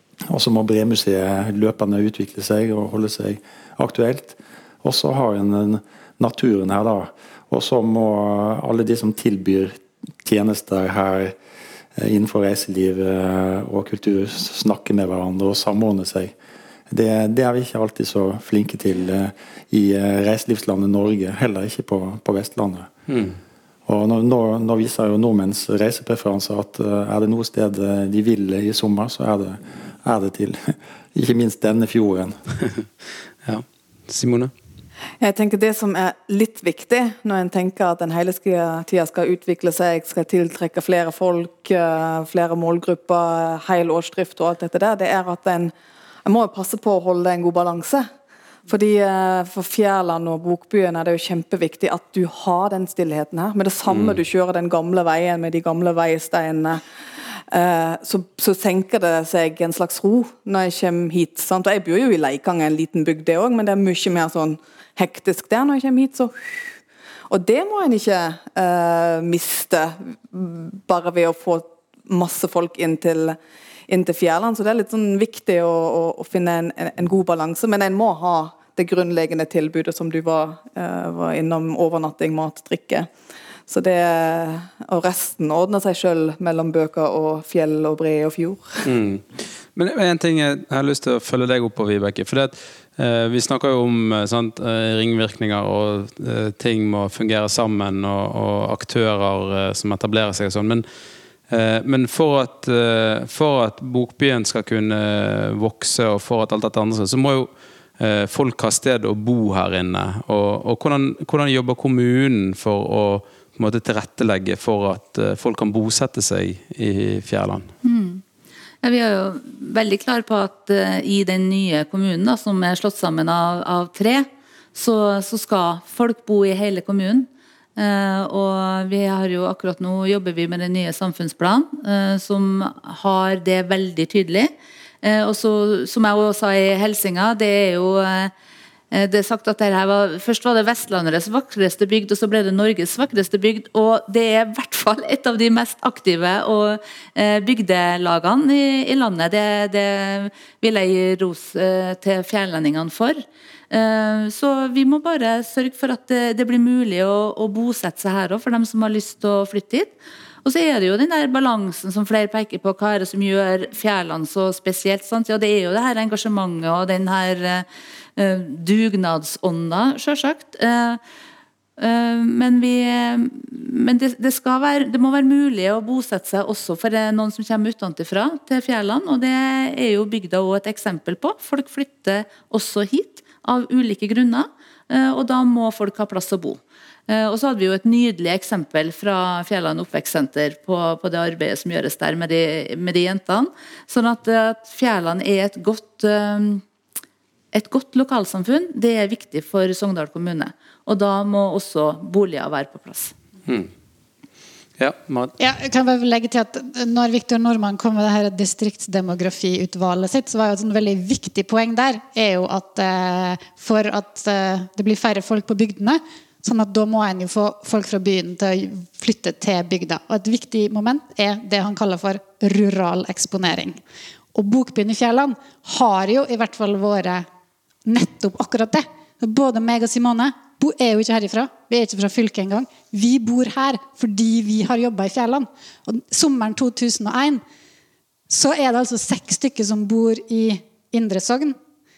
Og så må Bremuseet løpende utvikle seg og holde seg aktuelt. Og så har en naturen her, da. Og så må alle de som tilbyr tjenester her, Eh, innenfor reiseliv eh, og kultur snakke med hverandre og samordne seg. Det, det, er vi ikke alltid så flinke til eh, i reiselivslandet Norge, heller ikke på, på Vestlandet. Mm. Og nå, nå, nå, viser jo nordmenns reisepreferanser at er det noe sted de vil i sommer, så er det, er det til ikke minst denne fjorden. ja. Simone? Jeg tenker Det som er litt viktig når en tenker at en hele tida skal utvikle seg, skal tiltrekke flere folk, eh, flere målgrupper, hel årsdrift og alt dette der, det er at en, en må passe på å holde en god balanse. Fordi eh, For Fjærland og Bokbyen er det jo kjempeviktig at du har den stillheten her. Med det samme mm. du kjører den gamle veien med de gamle veisteinene, eh, så, så, senker det seg en slags ro når jeg kommer hit. Sant? Og Jeg bor jo i Leikang, en liten bygd det òg, men det er mye mer sånn hektisk der når jeg kommer hit. så og det må en ikke uh, miste bare ved å få masse folk inn til, inn til Fjærland. Så det er litt sånn viktig å, å, å finne en, en, god balanse. Men en må ha det grunnleggende tilbudet som du var, uh, var innom. Overnatting, mat, drikke. Så det, og resten ordner seg sjøl mellom bøker og fjell og bre og fjord. Mm. Men en ting jeg har lyst til å følge deg opp på, Vibeke. for det at Eh, vi snakker jo om eh, sant, eh, ringvirkninger og ting må fungere sammen, og, og aktører som etablerer seg og sånn. Men Eh, Men for at, eh, for at bokbyen skal kunne vokse, og for at alt dette andre så må jo eh, folk ha sted å bo her inne. Og, og hvordan, hvordan jobber kommunen for å måte, tilrettelegge for at eh, folk kan bosette seg i Fjærland? Ja, vi er jo veldig klare på at uh, i den nye kommunen, da, som er slått sammen av, av tre, så, så skal folk bo i hele kommunen. Uh, og vi har jo akkurat nå jobber vi med den nye samfunnsplanen, uh, som har det veldig tydelig. Og så, som jeg også sa i Helsinga, det er jo Det er sagt at var, Først var det Vestlandets vakreste bygd, og så ble det Norges vakreste bygd. Og det er i hvert fall et av de mest aktive og eh, bygdelagene i, i landet. Det, det vil jeg gi ros eh, til fjærlendingene for. Eh, så vi må bare sørge for at det, det blir mulig å, å bosette seg her òg, for dem som har lyst til å flytte hit. Og så er det jo den der balansen som flere peker på, hva er det som gjør Fjærland så spesielt? Sant? Ja, det er jo det her engasjementet og den her eh, dugnadsånda, sjølsagt. Uh, uh, men vi, men det, det, skal være, det må være mulig å bosette seg også for noen som kommer utenfra til Fjærland. Og det er jo bygda også et eksempel på. Folk flytter også hit av ulike grunner. Og da må folk ha plass å bo. Eh, Og så hadde vi jo et nydelig eksempel fra Fjelland oppvekstsenter på, på det arbeidet som gjøres der med de, med de jentene. Sånn at, at Fjærland er et godt, eh, et godt lokalsamfunn. Det er viktig for Sogndal kommune. Og da må også boliger være på plass. Ja, Marit? Ja, jeg kan bare legge til at når Viktor Nordmann kom med det her distriktsdemografiutvalget sitt, så var jo et veldig viktig poeng der er jo at eh, for at eh, det blir færre folk på bygdene, sånn at da må en jo få folk fra byen til å flytte til bygda. Og et viktig moment er det han kaller for rural eksponering. Og Bokbyen i Fjærland har jo i hvert fall vært nettopp akkurat det. Både meg og Simone er jo ikke herifra. Vi er ikke fra fylket engang. Vi bor her fordi vi har jobba i Fjærland. Og sommeren 2001 så er det altså seks stykker som bor i Indre Sogn